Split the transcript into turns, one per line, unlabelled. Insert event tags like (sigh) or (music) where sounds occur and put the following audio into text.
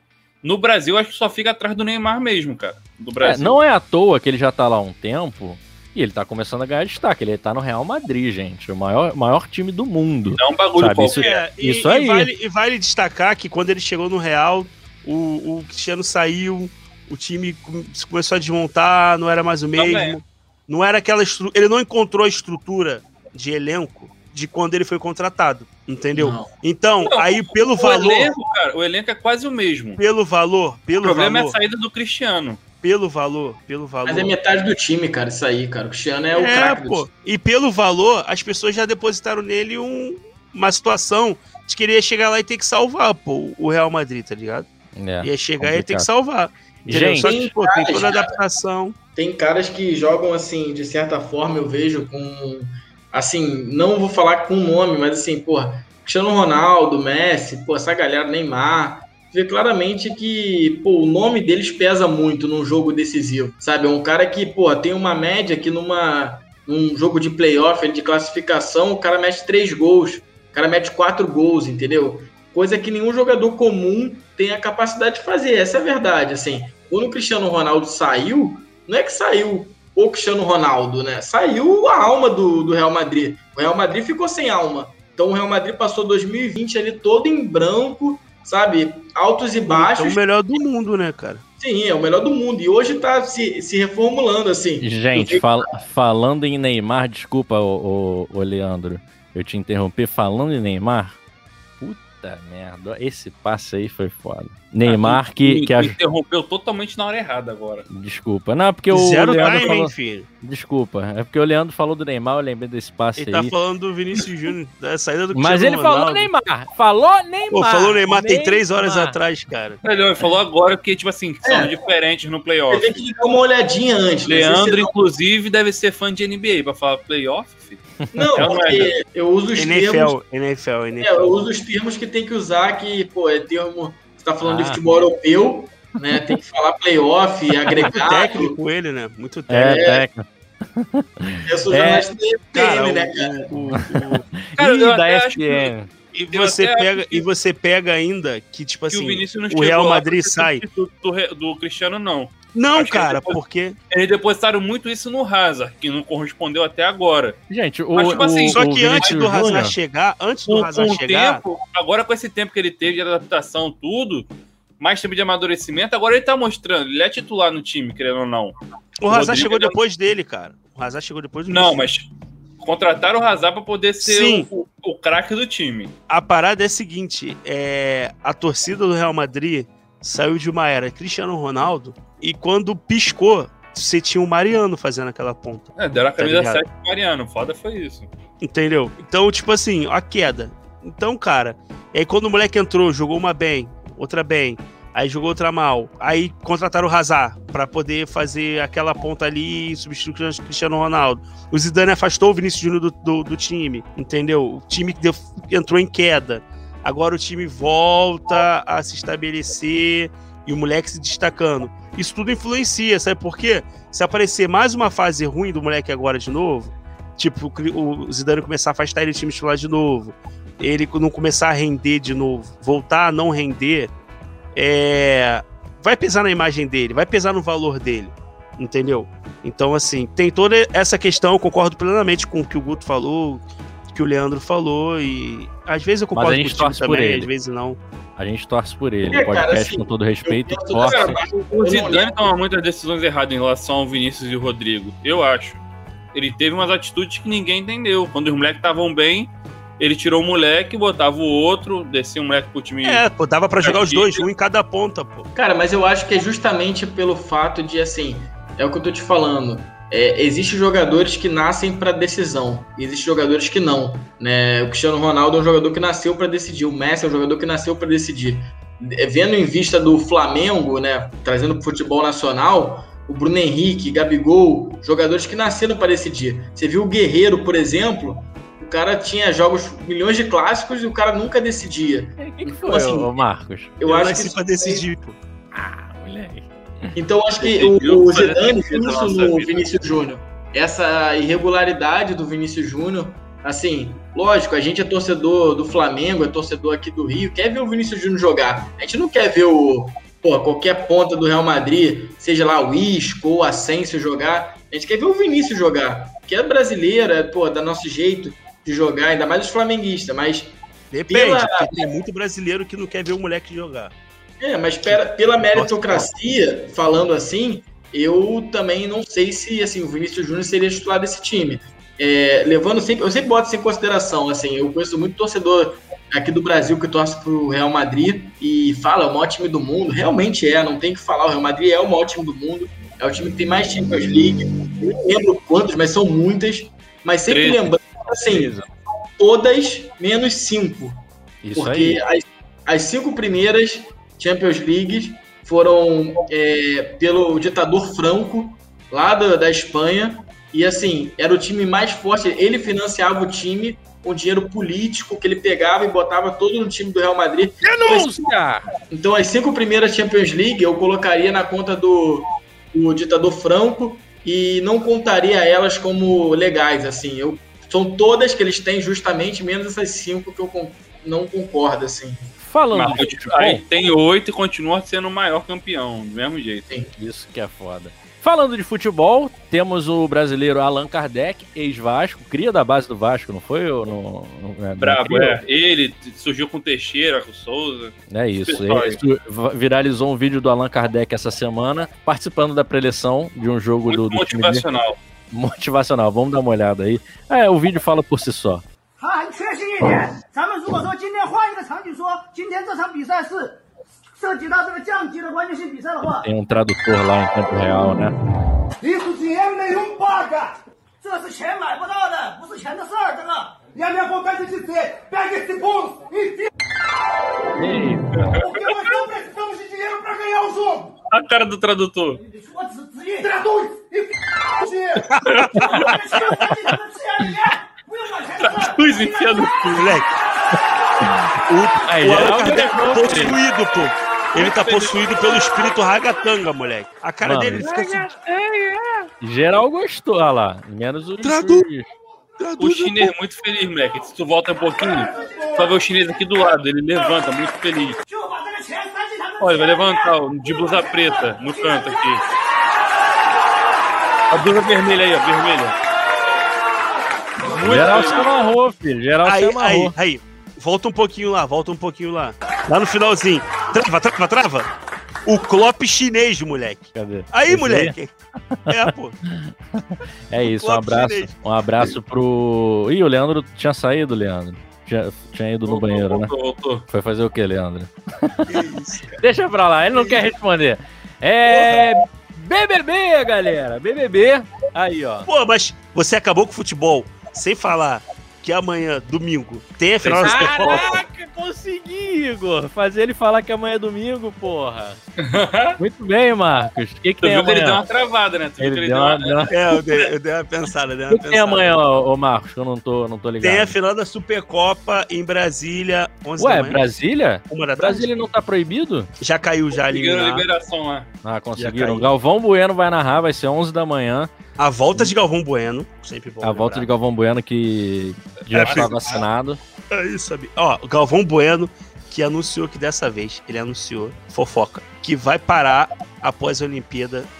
No Brasil, acho que só fica atrás do Neymar mesmo, cara. Do
É,
Brasil.
não é à toa que ele já tá lá há um tempo e ele tá começando a ganhar destaque. Ele tá no Real Madrid, gente, o maior, maior time do mundo.
É um bagulho
Sabe, isso,
É, e,
isso
e
aí.
vale, e vale destacar que quando ele chegou no Real, o, o Cristiano saiu, o time come- começou a desmontar, não era mais o mesmo.
Também.
Não era aquela estru... Ele não encontrou a estrutura de elenco de quando ele foi contratado, entendeu?
Não.
Então,
Não,
aí pelo
o
valor,
elenco, cara, o elenco é quase o mesmo.
pelo valor,
O
pelo
problema é
valor,
a saída do Cristiano.
pelo valor, pelo valor.
Mas é metade do time, cara, isso aí, cara. O Cristiano é o
É,
craque do
pô.
time.
E pelo valor, as pessoas já depositaram nele um- uma situação de que ele ia chegar lá e ter que salvar, pô, o Real Madrid, tá ligado?
É,
ia chegar e ia ter que
complicado.
salvar. entendeu?
Gente,
Só que, pô, tem toda a adaptação.
Tem caras que jogam assim, de certa forma, eu vejo com. Assim, não vou falar com nome, mas assim, porra, Cristiano Ronaldo, Messi, pô, essa galera, Neymar. Vê claramente que, pô, o nome deles pesa muito num jogo decisivo, sabe? É um cara que, pô, tem uma média que numa, num jogo de playoff, de classificação, o cara mete três gols, o cara mete quatro gols, entendeu? Coisa que nenhum jogador comum tem a capacidade de fazer, essa é a verdade, assim. Quando o Cristiano Ronaldo saiu, não é que saiu o Cristiano Ronaldo, né? Saiu a alma do, do Real Madrid. O Real Madrid ficou sem alma. Então o Real Madrid passou 2020 ali todo em branco, sabe? Altos e
É
baixos.
o melhor do mundo, né, cara?
Sim, é o melhor do mundo. E hoje tá se, se reformulando, assim.
Gente, fal- falando em Neymar, desculpa, o, Leandro, eu te interrompi. Falando em Neymar, puta merda, esse passe aí foi foda. Neymar que,
Me-
que
me interrompeu totalmente na hora errada agora.
Desculpa, não, porque o
Zero
Leandro
time,
falou...
hein, filho?
Desculpa, é porque o Leandro falou do Neymar, eu lembrei desse passe
Ele
aí.
tá falando do Vinícius Júnior, da saída do
Mas ele falou
Ronaldo.
Neymar, falou Neymar.
Pô, falou Neymar tem três horas
Neymar.
atrás, cara.
Ele ele falou agora que, tipo assim, são
É.
diferentes no
Você
playoff.
tem que dar uma olhadinha antes. né?
Leandro, inclusive, deve ser fã de NBA pra falar playoff, filho.
Não,
É é,
porque eu uso os termos.
NFL, NFL, NFL.
É, eu uso os termos que tem que usar, que, pô, é termo. Você tá falando de
Ah.
futebol europeu, né? Tem que falar playoff, (laughs)
Muito
agregado.
técnico ele, né? Muito
É,
técnico.
técnico.
Eu sou
É.
jornalista da
Cara,
EPM,
o-
né, cara?
o- o-
Cara,
Ih,
eu
da ESPN.
E você, pega, e você pega ainda que, tipo
que o
assim, o
chegou
Real Madrid sai.
Do, do, do Cristiano, não.
Não,
Acho
cara,
depois-
porque.
Eles depositaram muito isso no Hazard, que não correspondeu até agora.
Gente, o,
Mas, tipo assim,
o-
Só
o
que antes do Hazard
Júnior-
chegar, antes do Hazard
o
chegar,
tempo, agora com esse tempo que ele teve de adaptação, tudo, mais tempo de amadurecimento, agora ele tá mostrando. Ele é titular no time, querendo ou não.
o Hazard chegou depois dele, cara. O Hazard chegou depois do
Não, mas contrataram o Hazard pra poder ser
Sim.
o, o, craque do time.
A parada é a seguinte: é, a torcida do Real Madrid saiu de uma era Cristiano Ronaldo e quando piscou, você tinha o Mariano fazendo aquela ponta.
É, deram a
Tá
camisa
ligado?
7 pro Mariano. Foda foi isso.
Entendeu? Então, tipo assim, a queda. Então, cara, e aí quando o moleque entrou, jogou uma bem, outra bem, aí jogou outra mal, aí contrataram o Hazard pra poder fazer aquela ponta ali e substituir o Cristiano Ronaldo. O Zidane afastou o Vinícius Júnior do, do, do time, entendeu? O time deu- entrou em queda. Agora o time volta a se estabelecer e o moleque se destacando. Isso tudo influencia, sabe por quê? Se aparecer mais uma fase ruim do moleque agora de novo, tipo, o Zidane começar a afastar ele do time titular de novo, ele não começar a render de novo, voltar a não render, é, vai pesar na imagem dele, vai pesar no valor dele, entendeu? Então, assim, tem toda essa questão, eu concordo plenamente com o que o Guto falou, que o Leandro falou, e às vezes eu
Mas a
concordo
gente
com o time
torce por
também,
ele.
às vezes não.
A gente torce por ele.
É,
o podcast,
cara, assim,
com todo respeito, torce.
cara,
O Zidane toma muitas decisões erradas em relação ao Vinícius e o Rodrigo. Eu acho. Ele teve umas atitudes que ninguém entendeu. Quando os moleques estavam bem, ele tirou o moleque, botava o outro, descia o moleque pro time.
É, pô, dava pra jogar os dois, um em cada ponta, pô.
Cara, mas eu acho que é justamente pelo fato de, assim, é o que eu tô te falando. É, Existem jogadores que nascem para decisão, e existem jogadores que não. Né? O Cristiano Ronaldo é um jogador que nasceu para decidir, o Messi é um jogador que nasceu para decidir. É, Vendo em vista do Flamengo, né, trazendo pro futebol nacional, o Bruno Henrique, Gabigol, jogadores que nasceram para decidir. Você viu o Guerreiro, por exemplo, cara tinha jogos, milhões de clássicos e o cara nunca decidia.
que
Então,
foi,
assim,
ô, Marcos?
eu,
Eu
acho que isso
pra decidir, pô.
Ah, moleque.
Então eu acho que o, o Zidane
na
isso no
vida.
Vinícius Júnior. Essa irregularidade do Vinícius Júnior, assim, lógico, a gente é torcedor do Flamengo, é torcedor aqui do Rio, quer ver o Vinícius Júnior jogar. A gente não quer ver o pô, qualquer ponta do Real Madrid, seja lá o Isco ou o Asensio jogar. A gente quer ver o Vinícius jogar, que é brasileiro, é, pô, da nosso jeito de jogar, ainda mais os flamenguistas, mas
Depende,
Pela-
porque tem muito brasileiro que não quer ver o moleque jogar.
É, mas pera- pela meritocracia, falando assim, eu também não sei se assim, o Vinícius Júnior seria titular desse time. É, levando sempre, eu sempre boto isso em consideração, assim, eu conheço muito torcedor aqui do Brasil que torce pro Real Madrid e fala, é o maior time do mundo, realmente é, não tem o que falar, o Real Madrid é o maior time do mundo, é o time que tem mais Champions League, eu não lembro quantos, mas são muitas, mas sempre
Treze.
lembrando, assim, todas menos cinco,
Isso
porque
aí.
as, as cinco primeiras Champions Leagues foram é, pelo ditador Franco, lá da, da Espanha. E assim, era o time mais forte. Ele financiava o time com dinheiro político que ele pegava e botava todo no time do Real Madrid.
Denúncia!
Então, as cinco primeiras Champions League eu colocaria na conta do, do ditador Franco e não contaria elas como legais. Assim, eu, são todas que eles têm, justamente, menos essas cinco que eu con- não concordo. Assim.
Falando
Mas
de futebol,
aí tem oito e continua sendo o maior campeão, do mesmo jeito.
isso que é foda. Falando de futebol, temos o brasileiro Allan Kardec, ex-Vasco, cria da base do Vasco, não foi? Ou no, no, é,
Brabo, é. Ele surgiu com Teixeira, com o Souza.
É isso. Ele viralizou um vídeo do Allan Kardec essa semana, participando da preleção de um jogo do,
Muito
do time dele
motivacional.
Vamos dar uma olhada aí. É, o vídeo fala por si só. Tem um tradutor lá em tempo real, né?
Isso dinheiro nenhum é né? a minha vontade é dizer, esse bolso e. Porque nós não precisamos de dinheiro ganhar o jogo.
A cara do tradutor. Cruz enfiando o
moleque. O,
aí,
o Allan
é
Kardec tá possuído, pô. Ele tá possuído pelo espírito ragatanga, moleque. A cara
Mano,
dele fica assim.
Geral gostou, olha lá. Menos o
Traduz.
O chinês é muito feliz, moleque. Se tu volta um pouquinho, tu vai ver o chinês aqui do lado. Ele levanta, muito feliz. Olha, vai levantar de blusa preta no canto aqui. A blusa vermelha aí, ó, vermelha. Muito
Geral se
feliz.
amarrou, filho. Geral se
Aí, aí,
amarrou.
aí. Volta um pouquinho lá, volta um pouquinho lá. Lá no finalzinho. Trava, trava, trava. O Klopp chinês, moleque.
Cadê?
Aí,
Esse
moleque. É, pô.
É isso, um abraço.
chinês.
Um abraço pro. Ih, o Leandro tinha saído, Leandro. Tinha, tinha ido no
Voltou,
banheiro, né?
voltou, voltou.
Foi fazer o que, Leandro? (laughs) Deixa pra lá, ele não quer responder. É. BBB, galera. BBB. Aí, ó.
Pô, mas você acabou com o futebol sem falar que amanhã, domingo, tem a final da Supercopa.
Caraca, consegui, Igor. Fazer ele falar que amanhã é domingo, porra. (laughs) Muito bem, Marcos. O que, que
Tu
tem
viu que ele deu
amanhã?
uma travada, né? Tu viu
Ele
que ele
deu
deu
uma-
uma...
deu uma-
É, eu dei, eu dei uma pensada, dei
O
uma
que, que tem amanhã, ô, Marcos? Que eu não tô, não tô ligado.
Tem a final da Supercopa em Brasília, 11 da
Ué. Brasília?
Uma da.
Brasília não tá proibido?
Já caiu já ali.
Conseguiram a liberação lá.
Ah, conseguiram. Galvão Bueno vai narrar, vai ser 11 da manhã.
A volta de Galvão Bueno, sempre bom.
A volta de Galvão Bueno que já
É,
está
mas-
vacinado.
É isso, sabe? Ó, Galvão Bueno, que anunciou que dessa vez, ele anunciou, fofoca, que vai parar após a Olimpíada.